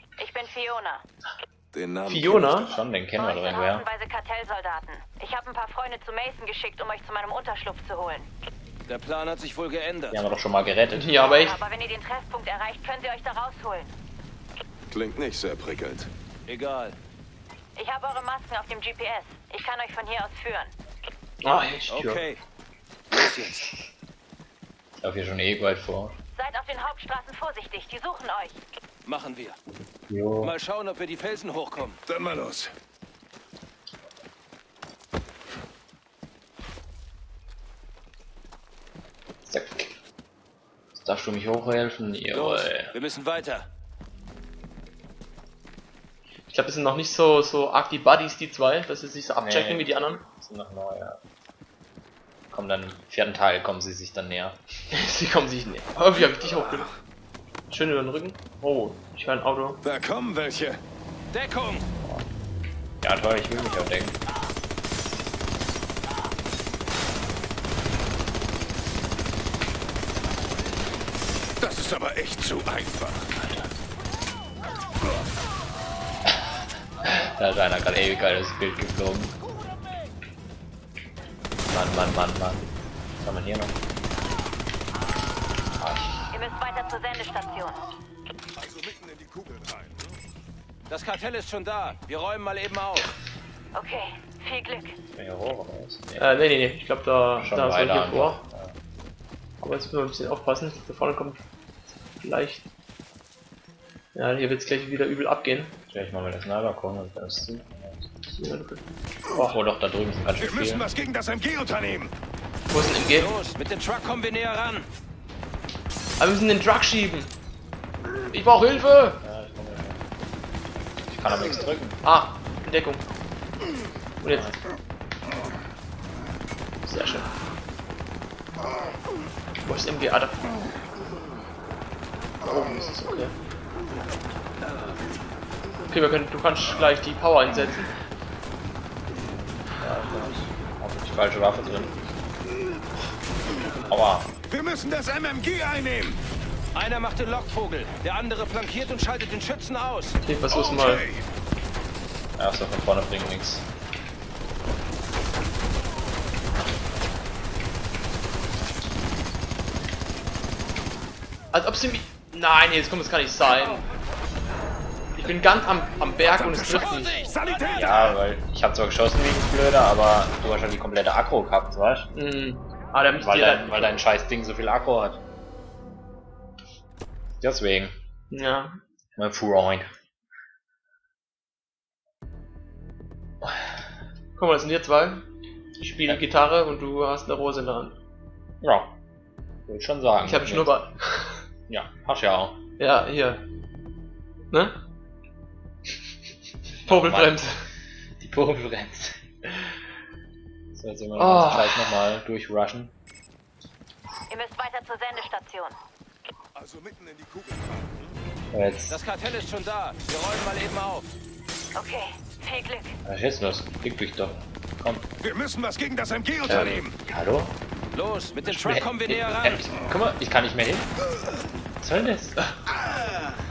Ich bin Fiona. Den Namen Fiona? ich. Schon, den kennen wir doch sind irgendwer. Kartellsoldaten. Ich habe ein paar Freunde zu Mason geschickt, um euch zu meinem Unterschlupf zu holen. Der Plan hat sich wohl geändert. Die haben wir doch schon mal gerettet. Ja, aber echt. Aber wenn ihr den Treffpunkt erreicht, könnt ihr euch da rausholen. Klingt nicht sehr prickelnd. Egal. Ich habe eure Masken auf dem GPS. Ich kann euch von hier aus führen. Ah, echt? Okay. Los jetzt. Ich laufe hier schon eh weit vor. Hauptstraßen vorsichtig, die suchen euch. Machen wir. Jo. Mal schauen, ob wir die Felsen hochkommen. Dann mal los. Zack. Darfst du mich hochhelfen? Los, Jawohl. wir müssen weiter. Ich glaube, es sind noch nicht so, so arg die Buddies, die zwei, dass sie sich so abchecken Nee. wie die anderen. Das sind noch neue. Kommen dann im vierten Teil, kommen sie sich dann näher. sie kommen sich nicht. Oh, wie hab ich dich hochgelegt? Schön über den Rücken. Oh, ich höre ein Auto. Da kommen welche. Deckung! Ja toll, ich will mich auch denken. Das ist aber echt zu einfach. Da ist einer gerade ewig geiles Bild geflogen. Mann, Mann, Mann, Mann. Was haben wir hier noch? Ihr müsst weiter zur Sendestation. Also mitten in die Kugel rein. Das Kartell ist schon da. Wir räumen mal eben auf. Okay, viel Glück. Bin hier hoch was? Nee, Äh, nee, nee, nee. Ich glaube, da, schon da ist welche vor. Ja. Aber jetzt müssen wir ein bisschen aufpassen. Da vorne kommt vielleicht. Ja, hier wird es gleich wieder übel abgehen. Soll ich mal mit der Sniper kommen und das zu? Oh, Oh, doch, da drüben sind ganz schön Wir müssen was gegen das MG unternehmen. wo ist ein MG? Los, mit dem Truck kommen wir näher ran. Aber wir müssen den Truck schieben. Ich brauche Hilfe! Ja, ich, komme ja. ich kann aber nichts drücken. Ah, Entdeckung. Und jetzt. Sehr schön. Wo ist MG? Ah, da. Da oben ist es, okay. Okay, wir können, du kannst gleich die Power einsetzen. Ja, ich habe die falsche Waffe drin. Aua. Wir müssen das MMG einnehmen. Einer macht den Lockvogel, der andere flankiert und schaltet den Schützen aus. Okay, versuch's mal. Okay. Ja, so von vorne bringt nichts. Als ob sie mich. Nein, jetzt kommt, das kann nicht sein. Ich bin ganz am, am Berg und es trifft nicht. Ja, weil ich habe zwar geschossen wie ein Blöder, aber du hast ja die komplette Akku gehabt, weißt du? Mhm. Ah, da müsst Weil ihr dein, weil dein scheiß Ding so viel Akku hat. Deswegen, Ja. mein Freund. Guck mal, das sind wir zwei. Ich spiele Gitarre und du hast eine Rose in der Hand. Ja, würde schon sagen. Ich habe einen Schnurrbart. Ja, hast ja auch. Ja, hier. Ne? Popelbremse. Die Popelbremse. So, jetzt immer Oh. das gleich nochmal durchrushen. Ihr müsst weiter zur Sendestation. Also mitten in die Kugel rein. Jetzt, Das Kartell ist schon da. Wir räumen mal eben auf. Okay, viel Glück. was ist jetzt los? Fick dich doch. Komm. Wir müssen was gegen das MG unternehmen. Hallo? Los, mit dem Truck kommen wir näher ran. Äh, guck mal, ich kann nicht mehr hin. Was soll denn das? Alter,